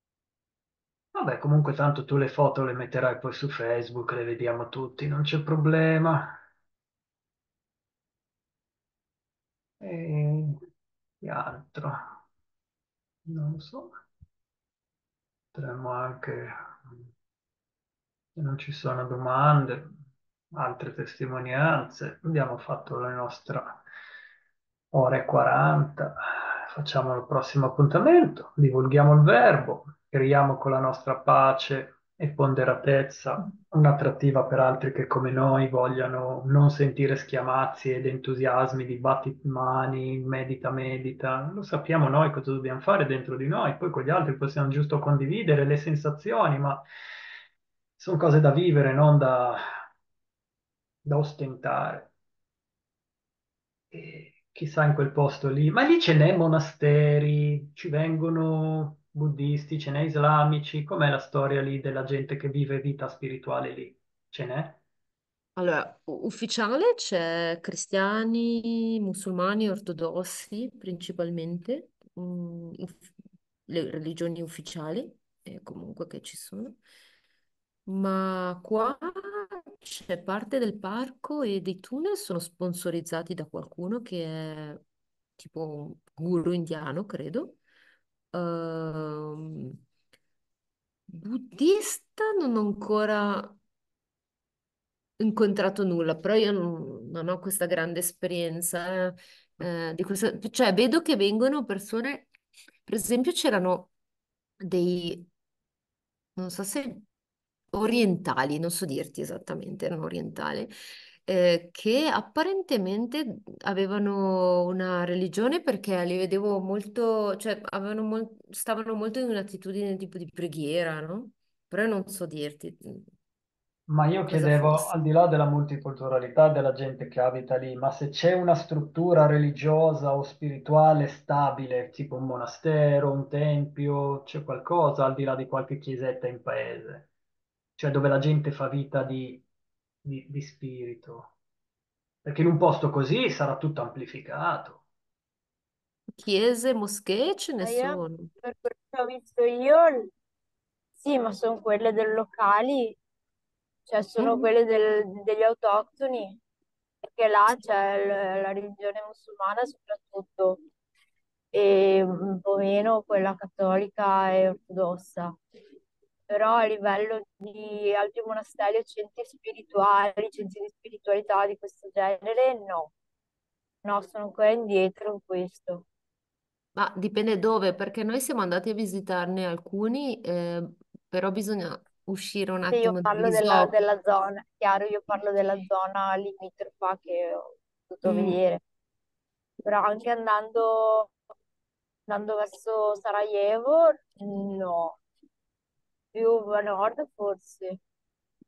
Vabbè, comunque tanto tu le foto le metterai poi su Facebook, le vediamo tutti, non c'è problema. E che altro? Non so. Potremmo anche, se non ci sono domande, altre testimonianze. Abbiamo fatto la nostra ora e 40. Facciamo il prossimo appuntamento, divulghiamo il verbo, creiamo con la nostra pace e ponderatezza un'attrattiva per altri che come noi vogliano non sentire schiamazzi ed entusiasmi di battiti mani, medita, medita. Lo sappiamo noi cosa dobbiamo fare dentro di noi, poi con gli altri possiamo giusto condividere le sensazioni, ma sono cose da vivere, non da, da ostentare. E chissà in quel posto lì, ma lì ce n'è monasteri, ci vengono buddisti, ce n'è islamici, com'è la storia lì della gente che vive vita spirituale lì? Ce n'è? Allora, ufficiale c'è cristiani, musulmani, ortodossi principalmente, mm, uff- le religioni ufficiali, eh, comunque che ci sono. Ma qua c'è parte del parco e dei tunnel sono sponsorizzati da qualcuno che è tipo un guru indiano, credo. Ehm, buddista non ho ancora incontrato nulla, però io non, non ho questa grande esperienza eh, di questo, cioè vedo che vengono persone, per esempio c'erano dei, non so se orientali, non so dirti esattamente, erano orientali, eh, che apparentemente avevano una religione perché li vedevo molto, cioè avevano mol- stavano molto in un'attitudine tipo di preghiera, no? Però non so dirti mm, Ma io cosa chiedevo, fosse. al di là della multiculturalità della gente che abita lì, ma se c'è una struttura religiosa o spirituale stabile, tipo un monastero, un tempio, c'è qualcosa al di là di qualche chiesetta in paese, cioè dove la gente fa vita di, di- di spirito. Perché in un posto così sarà tutto amplificato. Chiese, moschee ce ne io, sono. per quello che ho visto io, sì, ma sono quelle del locali, cioè sono Mm. quelle del- degli autoctoni. perché là c'è l- la religione musulmana soprattutto e un po' meno quella cattolica e ortodossa. Però a livello di altri monasteri o centri spirituali, centri di spiritualità di questo genere, no. No, sono ancora indietro in questo. Ma dipende dove, perché noi siamo andati a visitarne alcuni, eh, però bisogna uscire un Sì, io attimo parlo della, dall'isola. della zona, chiaro, io parlo della zona limitrofa che ho potuto Mm. vedere. Però anche andando, andando verso Sarajevo, no, più a nord forse.